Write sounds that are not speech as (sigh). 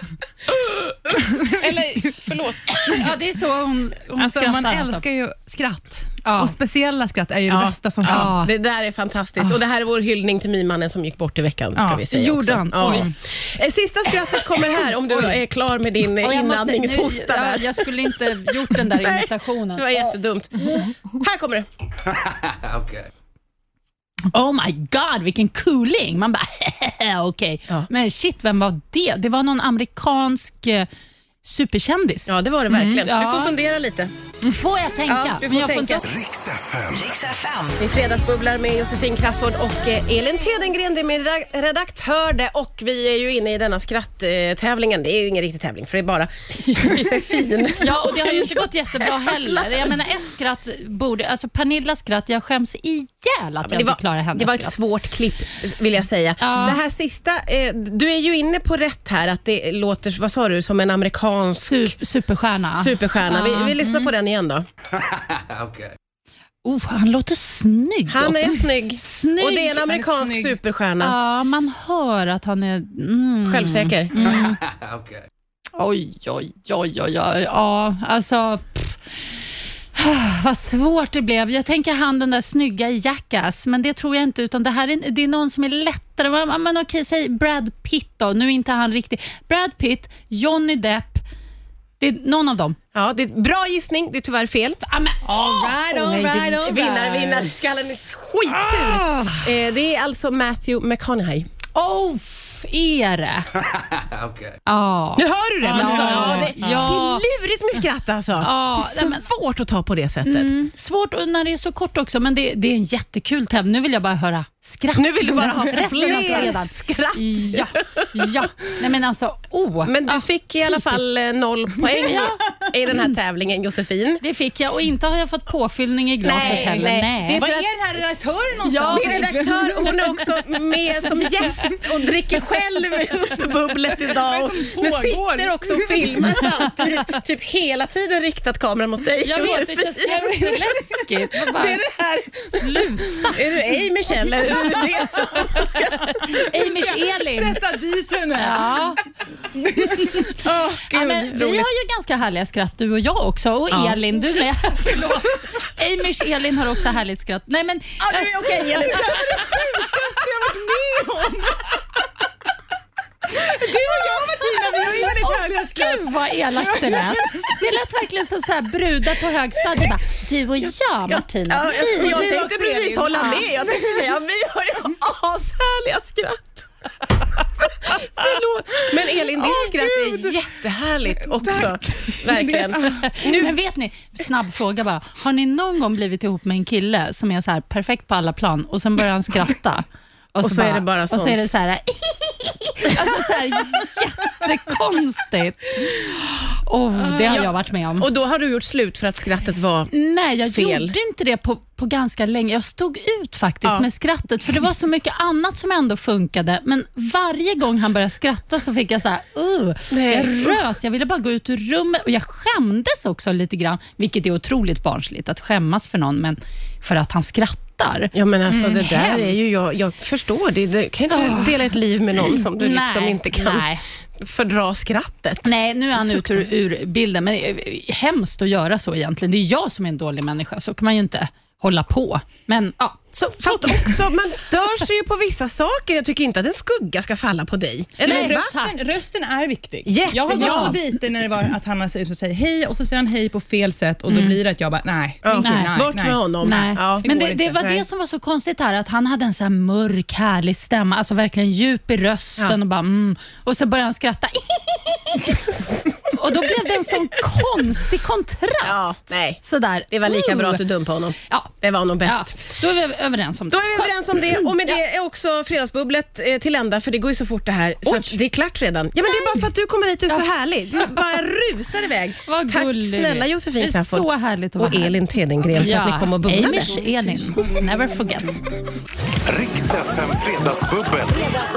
Eller förlåt. Ja, det är så hon, hon Alltså, skrattar. man alltså. älskar ju skratt. Ja. Och speciella skratt är ju det bästa som finns. Det där är fantastiskt och det här är vår hyllning till meme-mannen som gick bort i veckan. Ska Ja. vi säga Gjorde också. han? Oj. Eh, Sista skrattet kommer här om du är klar med din eh, Och jag, måste, nu, inandningshosta ja, där. jag skulle inte gjort den (laughs) där Nej, imitationen. Det var jättedumt. Här kommer det. Okay. Oh my god, vilken cooling! Man bara, (laughs) okej. Ja. Men shit, vem var det? Det var någon amerikansk eh, superkändis. Ja, det var det verkligen. Mm, Du ja. får fundera lite. Får jag tänka? Ja, du får men jag tänka. Får Riks FM. Riks FM. Vi fredagsbubblar med Josefin Crafoord och eh, Elin Tedengren, det är min redak- redaktör det och vi är ju inne i denna skratttävlingen. Det är ju ingen riktig tävling för det är (laughs) bara Josefin. inte, ja, och det har ju inte gått jättebra heller. Jag menar, ett skratt borde... Alltså Pernillas skratt, jag skäms ihjäl att jag det, inte var, klarar hennes det var ett skratt. svårt klipp vill jag säga. Ja. Det här sista, eh, du är ju inne på rätt här att det låter, vad sa du, som en amerikansk Sup- superstjärna. superstjärna. Vi, Ja. Mm. vi lyssnar på den igen då. Oh, han låter snygg Han också. är snygg. Snygg. Och det är en amerikansk snygg. superstjärna. Ja, man hör att han är... Mm. Självsäker. Oj, oj, oj, oj, oj. Ja, alltså... (sighs) Pff, vad svårt det blev. Jag tänker han den där snygga i Jackass, men det tror jag inte. Utan det, här är, det är någon som är lättare. Men, men okej, säg Brad Pitt då. Nu är inte han riktigt... Brad Pitt, Johnny Depp. Det är någon av dem. Ja, det är en bra gissning, det är tyvärr fel. Ah, men, åh! Right on, Nej, det- right on, Vinnar, right. vinnar. Skallen är skitsur. Ah, Eh, det är alltså Matthew McConaughey. oh, f- är det? Ja. Nu hör du det! men- Ja. det, det Ja. är lurigt med skratt alltså. Ja, det är så nej, men- Mm. svårt att ta på det sättet. Svårt och när det är så kort också, men det, det är en jättekul tävling. Nu vill jag bara höra skratt. Nu vill du bara ha Resten av fler fredagen. skratt. Ja, ja. Nej men alltså, oh. Men du Ja, fick i alla typiskt. fall eh, noll poäng Ja. i den här tävlingen, Josefin. Det fick jag och inte har jag fått påfyllning i glaset Nej, heller. nej. Nej. Det är Var för är den här redaktören Ja. någonstans? Min redaktör hon är också med som gäst och dricker själv ur bubblet idag. Vad Och, är det som men pågår? sitter också och filmar samtidigt. Typ hela tiden riktat kameran mot dig. Jag vet, det Josefin. känns jätteläskigt. Jag Bara, Det är det här. Sluta! Är du Amish eller? Är du det som- Amish Elin. Sätta dit henne. Ja. Åh, (laughs) Ja, gud, men vi har roligt. ju ganska härliga skratt du och jag också och Ja. Elin, du (laughs) med. Förlåt. Amish Elin har också härligt skratt. Nej men, eh, Ja, nu är okej (laughs) Elin. sjukaste jag varit med om. Du och jag Martina, vi har ju väldigt härliga skratt. Gud vad elakt det lät. Det lät verkligen som så här brudar på högstadiet. Bara, du och jag Martina. Ja, jag, jag du tänkte också, precis Elin. hålla Ja. med. Jag tänkte säga vi har ju ashärliga skratt. Förlåt. Men Elin, ditt skratt är jättehärligt också. Verkligen. Men vet ni, snabb fråga bara. Har ni någon gång blivit ihop med en kille som är så här perfekt på alla plan och sen börjar han skratta? Och så är det bara Och så sånt. är det så här, alltså så här (laughs) jättekonstigt. Oh, det har jag varit med om. Och då har du gjort slut för att skrattet var... Nej, jag Fel. gjorde inte det på, på ganska länge. Jag stod ut faktiskt Ja. med skrattet, för det var så mycket annat som ändå funkade. Men varje gång han började skratta så fick jag så här, uh, Nej. jag rös. Jag ville bara gå ut ur rummet och jag skämdes också lite grann, vilket är otroligt barnsligt att skämmas för någon, men för att han skrattar. Ja men alltså det där är ju, Mm, hemskt. jag, jag förstår det. Du kan ju inte dela ett liv med någon som du liksom inte kan Nej. fördra skrattet. Nej, nu är han ute ur, ur bilden, men det är hemskt att göra så egentligen. Det är jag som är en dålig människa, så kan man ju inte hålla på. Men ja, så, Fast också, man stör sig ju på vissa saker. Jag tycker inte att en skugga ska falla på dig. Eller Nej, va? tack. Rösten, rösten är viktig. Jättebra. Jag har gått på dejter när det var att han har sagt- så säger hej och så säger han hej på fel sätt och då blir det att jag bara nej. Mm. Ja. inte, Nej. Bort med honom. Nej. Ja. Men går det, inte. det var Nej. det som var så konstigt här, att han hade en så här mörk, härlig stämma, alltså verkligen djup i rösten Ja. och bara mm. Och så började (laughs) han skratta. och då blev det en sån konstig kontrast. Ja, nej. Sådär. Det var lika Mm. bra att du dumpade honom. Ja. Det var nog Ja, bäst. då är vi överens om det. Då är vi överens om det och med det är också Fredagsbubblet eh, till ända för det går ju så fort det här så Oj. att det är klart redan. Ja men det är bara för att du kommer hit och är så härlig. Du (laughs) bara rusar iväg. Vad Tack gullig du är. snälla Josefin Det är Crafoord. så härligt att vara och Elin Tedengren för att ni kom och bubblade. Amish Elin, never forget. Riks FM Fredagsbubbel.